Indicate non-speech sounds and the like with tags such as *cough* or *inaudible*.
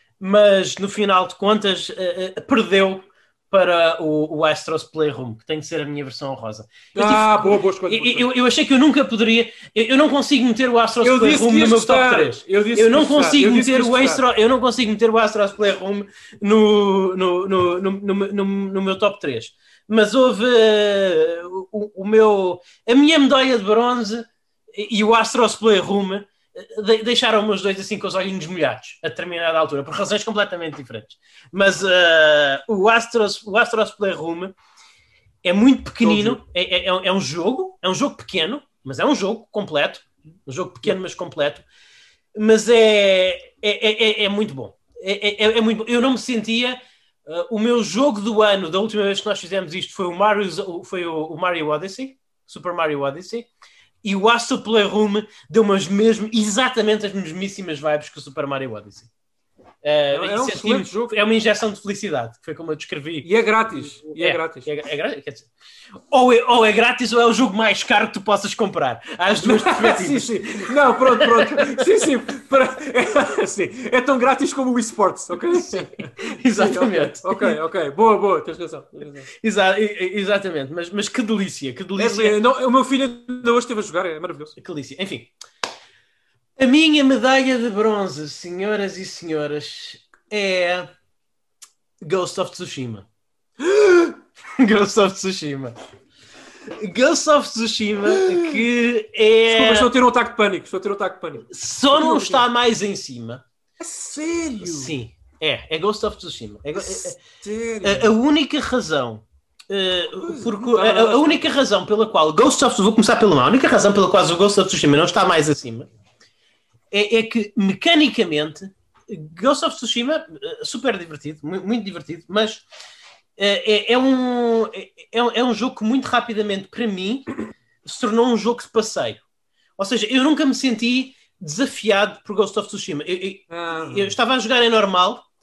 mas no final de contas eh, eh, perdeu para o, o Astros Playroom, que tem de ser a minha versão honrosa. Eu, tive- Ah, boa, boa boa escolha. eu- eu achei que eu nunca poderia. Eu, eu não consigo meter o Astros Eu Playroom no meu top 3. Eu, não consigo meter o. Astro, eu não consigo meter o Astros Playroom no, no, no, no, no, no- meu top 3. Mas houve eh, o, o meu a minha medalha de bronze e, o Astros Playroom de, deixaram-me os dois assim com os olhinhos molhados a determinada altura, por razões completamente diferentes. Mas eh, o, Astros, o Astros Playroom é muito pequenino, é, é, é um jogo, é um jogo pequeno, mas é um jogo completo, um jogo pequeno, mas completo, mas é, é, é, é- é muito bom. É, é- é muito bom. Eu não me sentia. uh, o meu jogo do ano, da última vez que nós fizemos isto, foi o Mario, foi o, o Mario Odyssey, Super Mario Odyssey, e o Astro Playroom deu-me as mesmo, exatamente as mesmíssimas vibes que o Super Mario Odyssey. Uh, É um excelente jogo. É uma injeção de felicidade, que foi como eu descrevi. E é grátis. E é, grátis. É, é grátis, quer dizer, ou, é, ou é grátis ou é o jogo mais caro que tu possas comprar. Há as duas *laughs* sim, perspectivas. sim. Não, pronto, pronto. sim, sim. Para... É, *laughs* sim. é tão grátis como o eSports, ok? Sim. Exatamente. Ok, ok. Boa, boa. Tens razão. Tens razão. Exa- exatamente, mas, mas que delícia, que É, delícia. é, não, o meu filho ainda hoje esteve a jogar, é maravilhoso. Que delícia. Enfim, a minha medalha de bronze, senhoras e senhores, é Ghost of Tsushima. *gasps* Ghost of Tsushima. Ghost of Tsushima, que Desculpa, é. estou a ter um ataque de pânico. Estou a ter um ataque de pânico. Só não está mais em cima. É sério? Sim, é. É Ghost of Tsushima. É, é- é- a, única razão. Pois, porque a, a única razão pela qual Ghost of vou começar pela má, a única razão pela qual o Ghost of Tsushima não está mais acima é, é que mecanicamente Ghost of Tsushima eh, super divertido, mu- muito, divertido, mas eh, é, é um, é, é um- é um jogo que muito rapidamente para mim se tornou um jogo de passeio. Ou seja, eu nunca me senti desafiado por Ghost of Tsushima. Eu- eu- Ah, eu estava a jogar em normal,